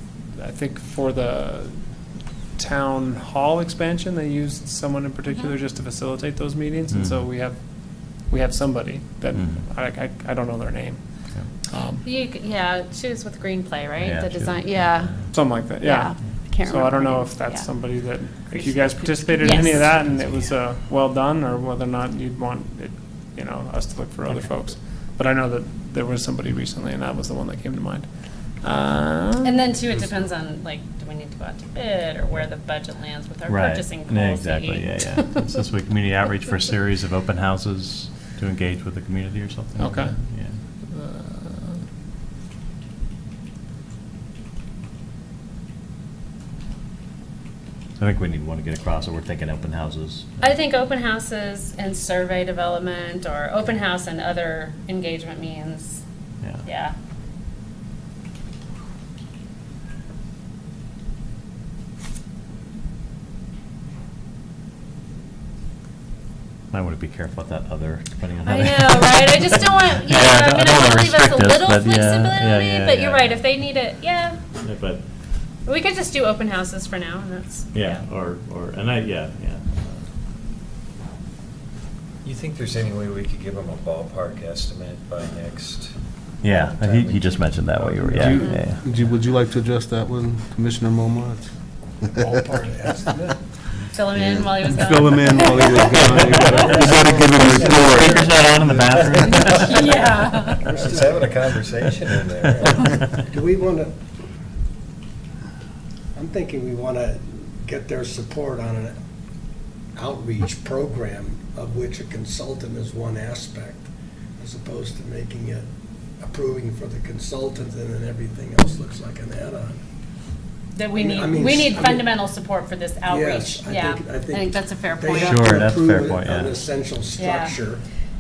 I think for the town hall expansion, they used someone in particular just to facilitate those meetings, and so Mhm. we have, we have somebody that, Mhm. I, I I don't know their name. Um, You, c- yeah, she was with Green Play, right? Yeah, The she- design, yeah. Something like that, yeah. I Can't remember. So I don't her know name. if that's Yeah. somebody that, if you guys participated in any of Yes. that and it was uh, well done, or whether or not you'd want, it, you know, us to look for other folks. But I know that there was somebody recently, and that was the one that came to mind. Um, And And then too, it depends on, like, do we need to go out to bid or where the budget lands with our Right. purchasing No, policy? Exactly, yeah, yeah. It's this week, community outreach for a series of open houses to engage with the community or something. like Okay. that, Yeah. uh, So I think we need one to get across, or we're thinking open houses. I think open houses and survey development or open house and other engagement means, Yeah. yeah. I want to be careful with that other, depending on. how I they- know, right? I just don't want, you know, Yeah, I I'm don't- I gonna don't wanna wanna leave us a restrict us, little but yeah, yeah, flexibility, yeah, but you're yeah. right, if they need it, yeah. Yeah, But, We could just do open houses for now, and that's. yeah, or, or, and I, yeah, yeah. You think there's any way we could give them a ballpark estimate by next? Yeah, he, he just mentioned that while you were, yeah, Do you- yeah. yeah. Would you- Would you like to address that one, Commissioner Momards? Fill him in while he was gone. Fill him in while he was gone. You gotta- you gotta give him him a report. Speaker's not on in the bathroom. Yeah. We're just having a conversation in there. Do we want to, I'm thinking we want to get their support on an outreach program of which a consultant is one aspect, as opposed to making it approving for the consultant and then everything else looks like an add-on. That we I mean- need, I mean, we need I mean- fundamental support for this outreach, Yes, I yeah. think- I think that's a fair point. They have Sure, to that's a fair approve point, it an yeah. essential Yeah. structure.